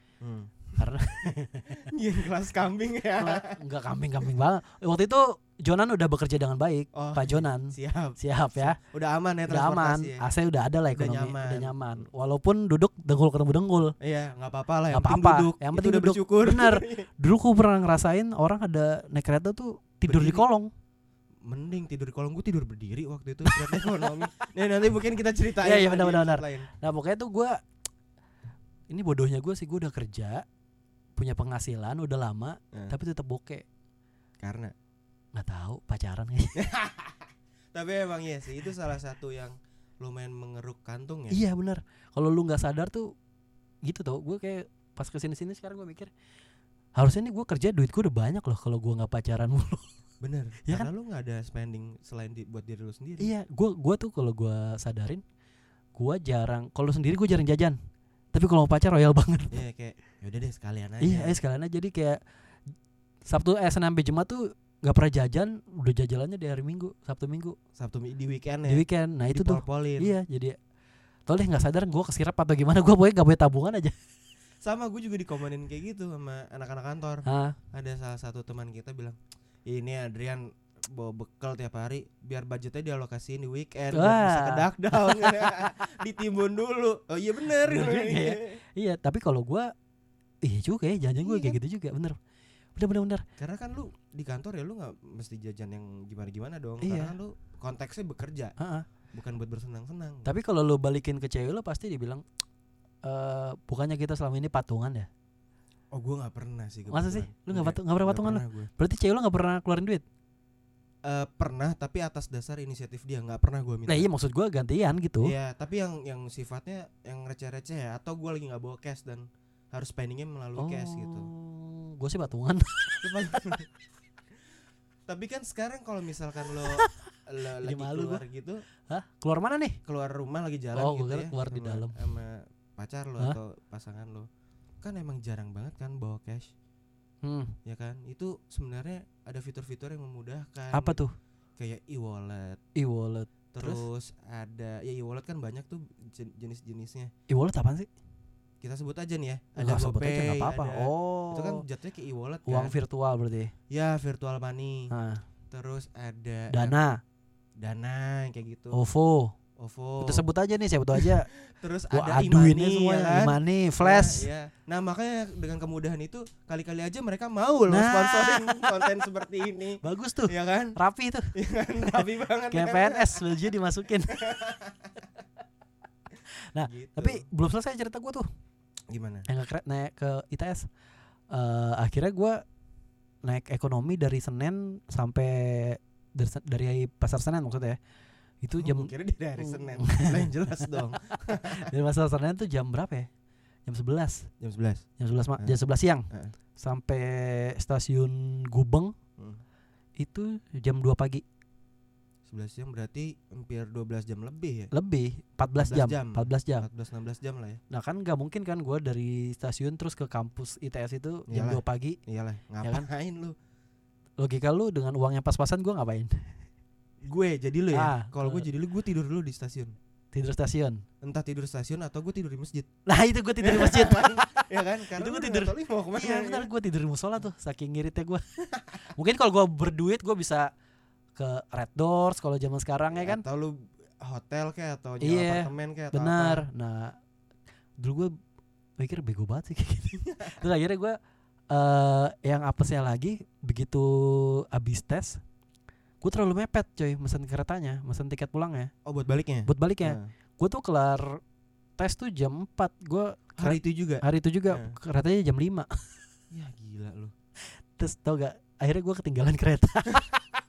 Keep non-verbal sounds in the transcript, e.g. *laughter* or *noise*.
Hmm. Karena *laughs* Iya, kelas kambing ya. enggak kambing-kambing banget. Waktu itu Jonan udah bekerja dengan baik, Oh, Pak Jonan. siap. Siap ya, Udah aman ya udah aman, transportasi ya. AC udah ada lah Udah ekonomi, nyaman. udah nyaman. Walaupun duduk dengkul ketemu dengkul, *laughs* Iya, enggak apa-apa lah yang Nggak penting apa-apa, duduk. yang Itu penting udah duduk. bersyukur. Bener. Iya. Dulu gue pernah ngerasain orang ada naik kereta tuh tidur di Berdiri. kolong. Mending tidur di kolong gua tidur berdiri waktu itu ternyata *laughs* ekonomi. Nih, nanti mungkin kita ceritain. Iya, iya, sama benar, di benar, episode benar. lain. Nah pokoknya tuh gue ini bodohnya gue sih gue udah kerja punya penghasilan udah lama Eh. tapi tetap bokeh Karena nggak tahu pacaran kayaknya. tapi emang iya sih itu salah satu yang lumayan mengeruk kantung ya. iya benar kalau lu nggak sadar tuh gitu tau gue kayak pas kesini sini sekarang gue mikir harusnya nih gue kerja duit gue udah banyak loh kalau gue nggak pacaran mulu Bener. Iya Karena lu nggak ada spending selain di, buat diri lu sendiri. iya gue *laughs* gua tuh kalau gue sadarin gue jarang kalau sendiri gue jarang jajan tapi kalau sama pacar royal banget Iya kayak yaudah deh sekalian Nah, aja. Iya, eh, sekalian aja jadi kayak Sabtu eh Senin sampai Jumat tuh nggak pernah jajan, udah jajalannya di hari Minggu, Sabtu Minggu, Sabtu mi- di weekend ya. di weekend. Nah, itu tuh. dipol-polin. Iya, jadi toleh nggak sadar gue kesirap atau gimana gue pokoknya nggak punya tabungan aja Sama gue juga dikomenin kayak gitu sama anak-anak kantor. Hah, Ada salah satu teman kita bilang, "Ini Adrian bawa bekal tiap hari biar budgetnya dialokasiin di weekend biar bisa Wah. ke duck down *laughs* ditimbun dulu oh iya bener Bener juga ya. iya tapi kalau gue iya juga ya jajan gue Iya kayak gitu juga bener bener bener bener karena kan lu di kantor ya lu nggak mesti jajan yang gimana gimana dong Iya. karena kan lu konteksnya bekerja Heeh. bukan buat bersenang-senang tapi kalau lo balikin ke cewek lo pasti dibilang eh bukannya kita selama ini patungan ya oh gue nggak pernah sih masa sih lu kebetulan. nggak Nggak- patung nggak pernah nggak patungan lo pernah gua. berarti cewek lo nggak pernah keluarin duit Eh, pernah tapi atas dasar inisiatif dia nggak pernah gue minta nah iya maksud gue gantian gitu Iya, tapi yang yang sifatnya yang receh-receh ya atau gue lagi nggak bawa cash dan Oh. harus gitu. spendingnya melalui cash gitu. gue sih patungan Itu paling- *laughs* Tapi kan sekarang kalau misalkan *laughs* lo, lo Jadi lagi malu keluar gitu, Hah? *laughs* Keluar mana nih? keluar rumah lagi jalan Oh, gitu gua kira ya. keluar di sama- dalam. Sama pacar lo Hah? atau pasangan lo. Kan emang jarang banget kan bawa cash, Hmm, ya kan? Itu sebenarnya ada fitur-fitur yang memudahkan. apa tuh? Kayak e-wallet. E-wallet. Terus, ada ya e-wallet kan banyak tuh jen- jenis-jenisnya. E-wallet apaan sih? Kita sebut aja nih ya. Ada Enggak sebut aja GoPay, enggak apa-apa. ada- Oh. Itu kan jatuhnya ke e-wallet kan. uang virtual berarti. ya, virtual money. Nah, Terus ada Dana, Oh. Dana yang kayak gitu. OVO. OVO. Kita sebut aja nih, sebut aja. Terus Gua ada aduin imani nih semuanya. semua ya kan? Imani, flash. Nah, iya. Nah, makanya dengan kemudahan itu kali-kali aja mereka mau loh Nah. sponsorin konten seperti *laughs* ini. Bagus tuh. Iya kan? Rapi tuh. Iya *laughs* kan? Rapi banget. Kayak kan? PNS bajunya dimasukin. Gitu. *laughs* Tapi belum selesai cerita gue tuh. gimana? yang naik, naik ke ITS Eh, akhirnya gua naik ekonomi dari Senin sampai dari, Sen- dari pasar Senen maksudnya ya. itu Tuh jam kira dia dari Mm. Senin. Lah yang *laughs* jelas dong. dari pasar Senen tuh jam berapa ya jam 11 Jam 11. jam 11 ma- Heeh. jam 11 siang Heeh. sampai stasiun Gubeng Hmm. itu jam 2 pagi 11 siang berarti hampir 12 jam Iya. lebih ya. lebih 14 14 jam, jam. 14 jam 14 16 jam lah ya. nah kan nggak mungkin kan gua dari stasiun terus ke kampus ITS itu jam Iyalah. 2 pagi Iyalah, kan? ngapain lu? logika lu dengan uang yang pas-pasan gua ngapain *laughs* Gue jadi lu Ah, ya. Kalau gue eh. jadi lu, gue tidur dulu di stasiun. tidur stasiun Entah tidur stasiun atau gue tidur di masjid. nah itu gue tidur di *laughs* masjid ya kan? Karena Itu gue lu nggak tidur. tahu lu mau *laughs* kemana. Iya ya benar kan? gue tidur di musola tuh saking ngiritnya gue. *laughs* Mungkin kalau gue berduit gue bisa ke Red Doors kalau zaman sekarang ya kan. Atau lu hotel kayak atau nyewa Iya, apartemen kayak atau apa. Benar. Nah dulu gue pikir bego banget sih kayak gitu. *laughs* Terus akhirnya gue eh yang apesnya lagi begitu abis tes gue terlalu mepet coy mesen keretanya mesen tiket ya. pulangnya Oh buat baliknya. buat baliknya Nah, gue tuh kelar tes tuh jam 4 gue hari itu juga. hari itu juga Nah. keretanya jam 5 Iya, Ya gila lu. *laughs* terus tau gak akhirnya gue ketinggalan kereta